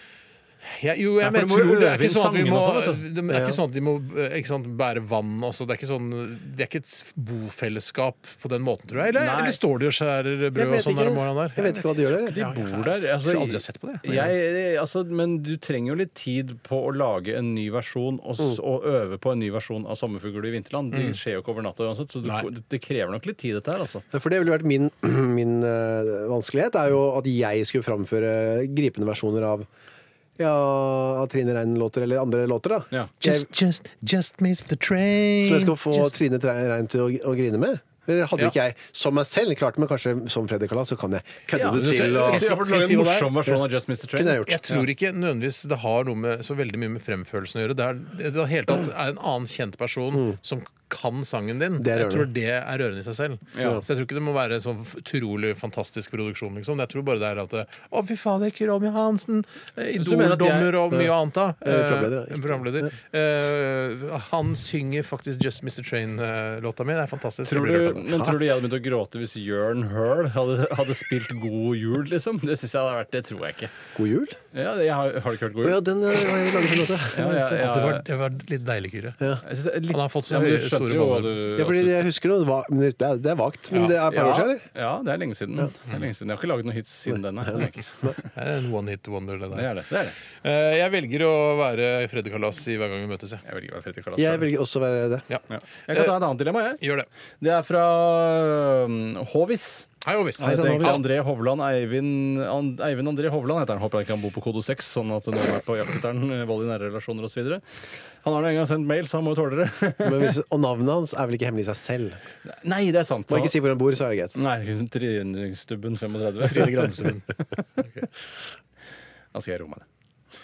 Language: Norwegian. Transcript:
Ja, jo, jeg Nei, mener, for de må jo tror det er øve ikke inn sånn at vi sangene må og sånn, vet Det er ikke sånn at de må eh, ikke sant, bære vann også. Det er ikke, sånn, det er ikke et bofellesskap på den måten, tror jeg. Eller, Nei. eller står de og skjærer Jeg brød og vet sånn der om ikke, morgenen der? jeg vet ikke hva de gjør der. De jeg bor har- der. Altså, jeg tror aldri Altså, jeg har sett på det. jeg- altså, men du trenger jo litt tid på å lage en ny versjon og, Mm. s- og øve på en ny versjon av 'Sommerfugler i vinterland'. Det skjer jo ikke over natta uansett, så du, det, det krever nok litt tid, dette her. altså. Ja, For det ville vært min, min eh, vanskelighet, er jo at jeg skulle framføre gripende versjoner av ja, av Trine Rein-låter eller andre låter, da. Ja. Jeg, Just, just, just miss the train. som jeg skal få Trine Tre- Rein til å, å grine med. Det hadde Ja. ikke jeg som meg selv klart, men kanskje som Freddy Kalas, så kan jeg kødde Ja, det til. skal Og, jeg si- Ja, for å skal jeg lage si en hva det er? morsom versjon av Just Mr. Train. kunne jeg gjort. Jeg tror ikke nødvendigvis det har noe med, så veldig mye med fremførelsen å gjøre. Det er det er i det hele tatt er en annen kjent person som kan sangen din. Mm. Det er Jeg tror rørende. det er rørende i seg selv. Ja. Så jeg tror ikke det må være sånn utrolig fantastisk produksjon, liksom. Jeg tror bare det er at det- Å, fy fader, Kyrolm Johansen! eh, du mener at jeg- Idol-dommer og mye annet, da. Eh, programleder, Eh, ikke- programleder. Eh, han synger faktisk Just Mr. Train-låta mi. Det er fantastisk. Jeg Tror blir rørt du, av det. men tror du jeg hadde begynt å gråte hvis Jørn Høl hadde, hadde spilt God jul, liksom? Det synes jeg hadde vært, det tror jeg ikke. God jul? Ja, det- jeg har, har du ikke hørt Å God jul? ja, den eh, har jeg laget en låt til. Ja, ja, ja. det, var, det var litt deilig, Kyrre. Jeg synes det er litt- Han har fått så Ja, men du høye, skjønte store jo hva baller. du- Ja, fordi jeg husker det, det, var, men det, er, det er vagt. Men det er et par år siden, eller? Ja, det er lenge siden. Det er lenge siden. Jeg har ikke laget noen hits siden den. nei. Det er ikke- Det er en one hit wonder, det der. Det er det. det, er det. Eh, jeg velger å være Freddy Kalas i Hver gang vi møtes, jeg. Jeg velger å være Fredrik Kalas. Jeg velger også å være det. Ja. Ja. Jeg kan ta et annet dilemma, jeg. Gjør det. Det er fra um, Håvis. Hei, Ovis. Hei, sann, Det er Håvis. André Hovland, Eivind, An- Eivind André Hovland heter han. Håper han ikke han bor på kode 6, sånn at når han er på jakt etter han, eh, vold i nære relasjoner og så videre Han har nå engang sendt mail, så han må jo tåle det. Men hvis, og navnet hans er vel ikke hemmelig i seg selv? Nei, det er sant. Må ikke si hvor han bor, så er det greit. Nei, Trynestubben 35. Fride Grandestuen. Da skal jeg roe meg ned.